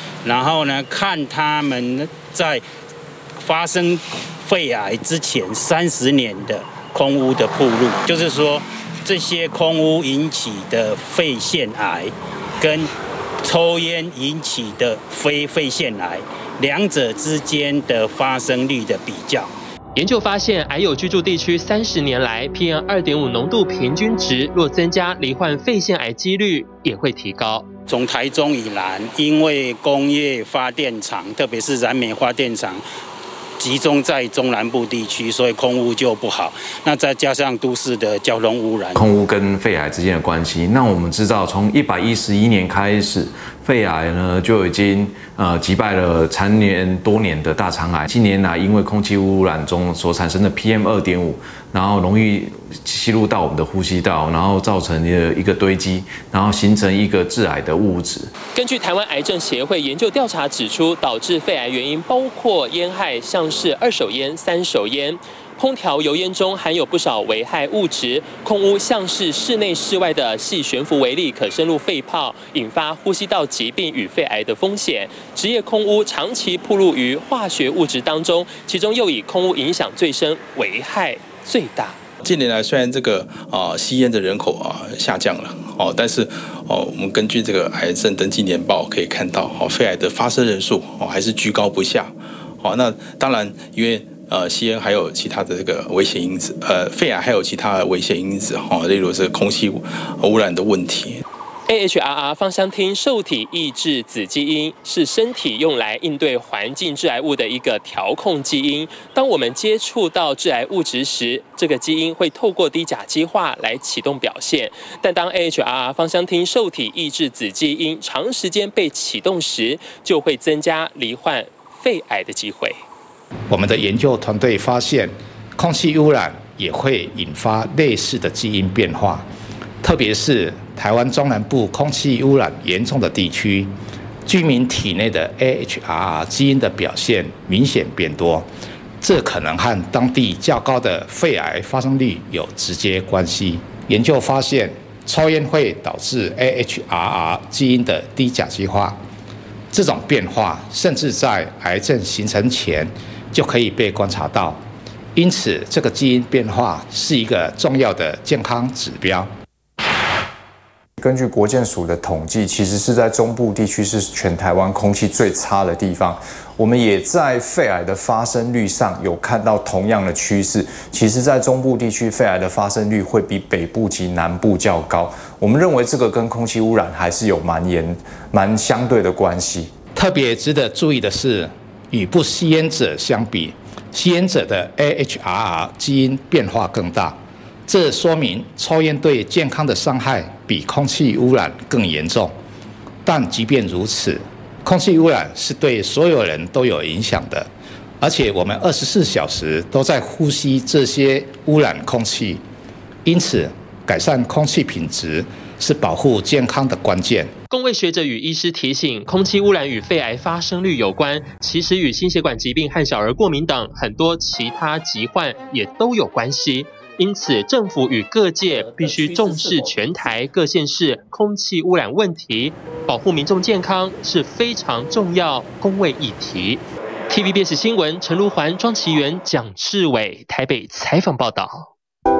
然后呢看他们在发生肺癌之前三十年的空污的铺路，就是说。这些空污引起的肺腺癌，跟抽烟引起的非肺腺癌，两者之间的发生率的比较。研究发现，癌友居住地区三十年来 PM 二点五浓度平均值若增加，罹患肺腺癌几率也会提高。从台中以南，因为工业发电厂，特别是燃煤发电厂。集中在中南部地区，所以空污就不好。那再加上都市的交通污染，空污跟肺癌之间的关系。那我们知道，从一百一十一年开始。肺癌呢就已经呃击败了残年多年的大肠癌。近年来，因为空气污染中所产生的 PM 二点五，然后容易吸入到我们的呼吸道，然后造成的一个堆积，然后形成一个致癌的物质。根据台湾癌症协会研究调查指出，导致肺癌原因包括烟害，像是二手烟、三手烟。空调油烟中含有不少危害物质，空污像是室内室外的细悬浮微粒，可深入肺泡，引发呼吸道疾病与肺癌的风险。职业空污长期暴露于化学物质当中，其中又以空污影响最深，危害最大。近年来，虽然这个啊吸烟的人口啊下降了哦，但是哦，我们根据这个癌症登记年报可以看到，哦，肺癌的发生人数哦还是居高不下。好，那当然因为。呃，吸烟还有其他的这个危险因子，呃，肺癌还有其他的危险因子哈，例如是空气污染的问题。AHRR 芳香烃受体抑制子基因是身体用来应对环境致癌物的一个调控基因。当我们接触到致癌物质时，这个基因会透过低甲基化来启动表现。但当 AHRR 芳香烃受体抑制子基因长时间被启动时，就会增加罹患肺癌的机会。我们的研究团队发现，空气污染也会引发类似的基因变化，特别是台湾中南部空气污染严重的地区，居民体内的 AHR 基因的表现明显变多，这可能和当地较高的肺癌发生率有直接关系。研究发现，抽烟会导致 AHR 基因的低甲基化，这种变化甚至在癌症形成前。就可以被观察到，因此这个基因变化是一个重要的健康指标。根据国健署的统计，其实是在中部地区是全台湾空气最差的地方。我们也在肺癌的发生率上有看到同样的趋势。其实，在中部地区，肺癌的发生率会比北部及南部较高。我们认为这个跟空气污染还是有蛮严、蛮相对的关系。特别值得注意的是。与不吸烟者相比，吸烟者的 AHR 基因变化更大，这说明抽烟对健康的伤害比空气污染更严重。但即便如此，空气污染是对所有人都有影响的，而且我们二十四小时都在呼吸这些污染空气，因此改善空气品质。是保护健康的关键。公卫学者与医师提醒，空气污染与肺癌发生率有关，其实与心血管疾病和小儿过敏等很多其他疾患也都有关系。因此，政府与各界必须重视全台各县市空气污染问题，保护民众健康是非常重要公卫议题。TVBS 新闻陈如环、庄奇源、蒋志伟台北采访报道。